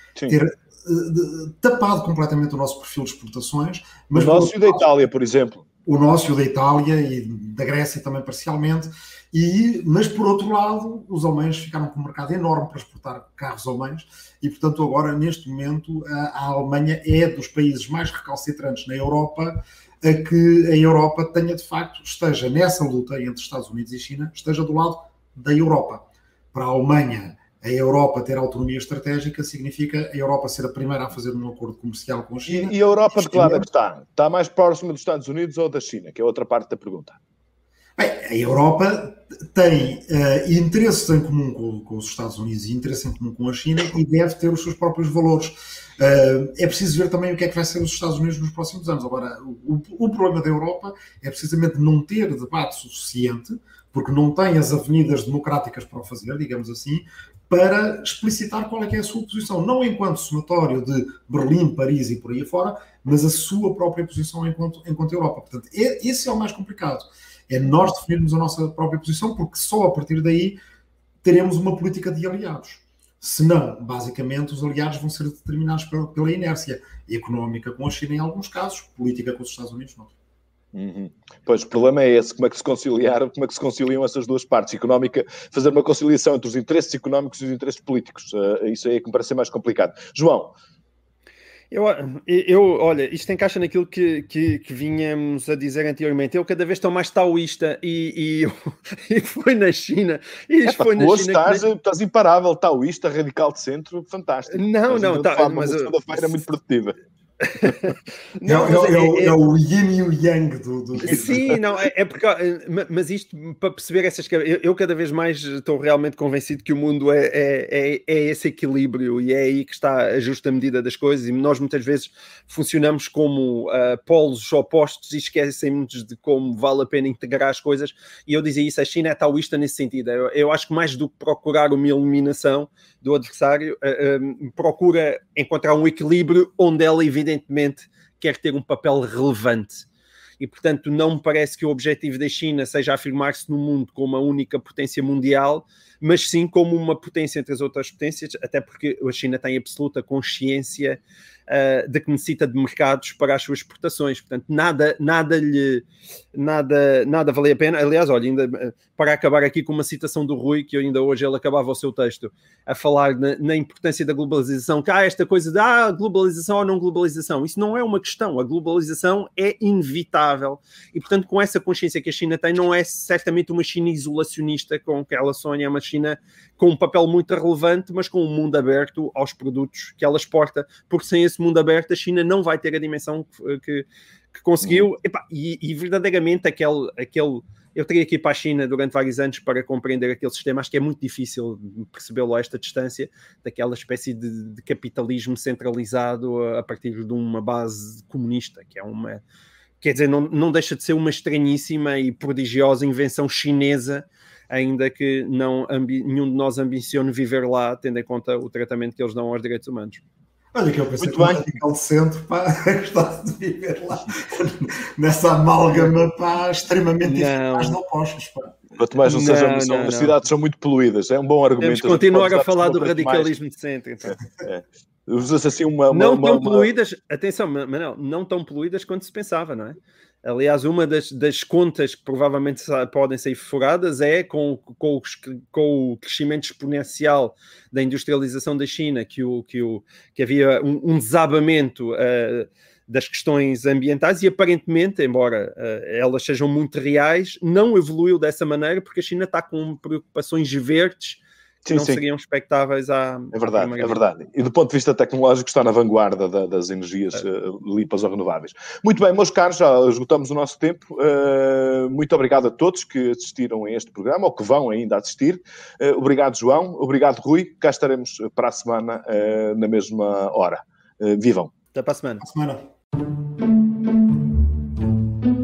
Sim. ter uh, tapado completamente o nosso perfil de exportações. Mas o nosso e da Itália, por exemplo. O nosso e o da Itália e da Grécia também parcialmente e, mas, por outro lado, os alemães ficaram com um mercado enorme para exportar carros alemães e, portanto, agora, neste momento, a, a Alemanha é dos países mais recalcitrantes na Europa a que a Europa tenha, de facto, esteja nessa luta entre Estados Unidos e China, esteja do lado da Europa. Para a Alemanha, a Europa ter autonomia estratégica significa a Europa ser a primeira a fazer um acordo comercial com a China. E, e a Europa de que lado é que está? Está mais próxima dos Estados Unidos ou da China? Que é outra parte da pergunta. Bem, a Europa tem uh, interesses em comum com, com, os Estados Unidos e interesses em comum com a China e deve ter os seus próprios valores. Uh, é preciso ver também o que é que vai ser os Estados Unidos nos próximos anos. Agora, o, o problema da Europa é precisamente não ter debate suficiente, porque não tem as avenidas democráticas para o fazer, digamos assim, para explicitar qual é que é a sua posição, não enquanto somatório de Berlim, Paris e por aí fora, mas a sua própria posição enquanto, enquanto Europa. Portanto, esse é o mais complicado. É nós definirmos a nossa própria posição, porque só a partir daí teremos uma política de aliados. Senão, basicamente, os aliados vão ser determinados pela, pela inércia económica com a China em alguns casos, política com os Estados Unidos não. Uhum. Pois, o problema é esse, como é que se conciliar, como é que se conciliam essas duas partes, económica, fazer uma conciliação entre os interesses económicos e os interesses políticos, uh, isso aí é que me parece mais complicado. João. Eu, eu, olha, isto encaixa naquilo que, que, que vinhamos a dizer anteriormente. Eu cada vez estou mais taoísta e, e, e foi na China. E é, foi na hoje China estás, que... estás imparável, taoísta, radical de centro, fantástico. Não, estás não, tá, mas. Segunda-feira muito produtiva. Não, é, é, é, é, o yin e o yang do. do... Sim, não, é, é, porque. Eh, mas isto, para perceber essas. Eu, eu, cada vez mais estou realmente convencido que o mundo é, é, é, esse equilíbrio e é aí que está a justa medida das coisas. E nós muitas vezes funcionamos como uh, polos opostos e esquecemos de como vale a pena integrar as coisas. E eu dizia isso, a China é taoísta nesse sentido. Eu, eu acho que mais do que procurar uma eliminação do adversário, uh, uh, procura encontrar um equilíbrio onde ela, evidentemente, quer ter um papel relevante. E, portanto, não me parece que o objetivo da China seja afirmar-se no mundo como a única potência mundial, mas sim como uma potência entre as outras potências, até porque a China tem absoluta consciência de que necessita de mercados para as suas exportações. Portanto, nada, nada lhe nada, nada valia a pena. Aliás, olha, ainda eh, para acabar aqui com uma citação do Rui, que ainda hoje ele acabava o seu texto a falar na, na importância da globalização, que há esta coisa de ah, globalização ou não globalização. Isso não é uma questão. A globalização é inevitável. E, portanto, com essa consciência que a China tem, não é certamente uma China isolacionista com que ela sonha, é uma China com um papel muito relevante, mas com um mundo aberto aos produtos que ela exporta, porque sem esse mundo aberto a China não vai ter a dimensão que, que, que conseguiu. Epá, e, e, verdadeiramente aquele, aquele. Eu teria que ir para a China durante vários anos para compreender aquele sistema. Acho que é muito difícil percebê-lo a esta distância, daquela espécie de, de capitalismo centralizado a, a partir de uma base comunista, que é uma quer dizer, não, não deixa de ser uma estranhíssima e prodigiosa invenção chinesa ainda que não nenhum de nós ambicione viver lá, tendo em conta o tratamento que eles dão aos direitos humanos. Olha que eu pensei Muito que bem. o radical centro pá, gostasse de viver lá nessa amálgama pá, extremamente eficaz de opostos. Pá. Quanto mais não, não seja ambição, as cidades são muito poluídas, é um bom argumento. Temos continuar a falar do radicalismo mais... de centro. Então. É, é. Usa-se assim uma, uma, Não uma, tão uma... poluídas, atenção, Manel, não tão poluídas quanto se pensava, não é? Aliás, uma das, das contas que provavelmente podem ser furadas é com, com, o, com o crescimento exponencial da industrialização da China, que, o, que, o, que havia um, um desabamento uh, das questões ambientais e aparentemente, embora uh, elas sejam muito reais, não evoluiu dessa maneira porque a China está com preocupações verdes sim, não sim. seriam expectáveis à. É verdade, é verdade. E do ponto de vista tecnológico está na vanguarda da, das energias é. uh, limpas ou renováveis. Muito bem, meus caros, já esgotamos o nosso tempo. Uh, muito obrigado a todos que assistiram a este programa ou que vão ainda assistir. Uh, obrigado, João. Obrigado, Rui. Cá estaremos para a semana na mesma hora. vivam. Até para a semana. Para a semana.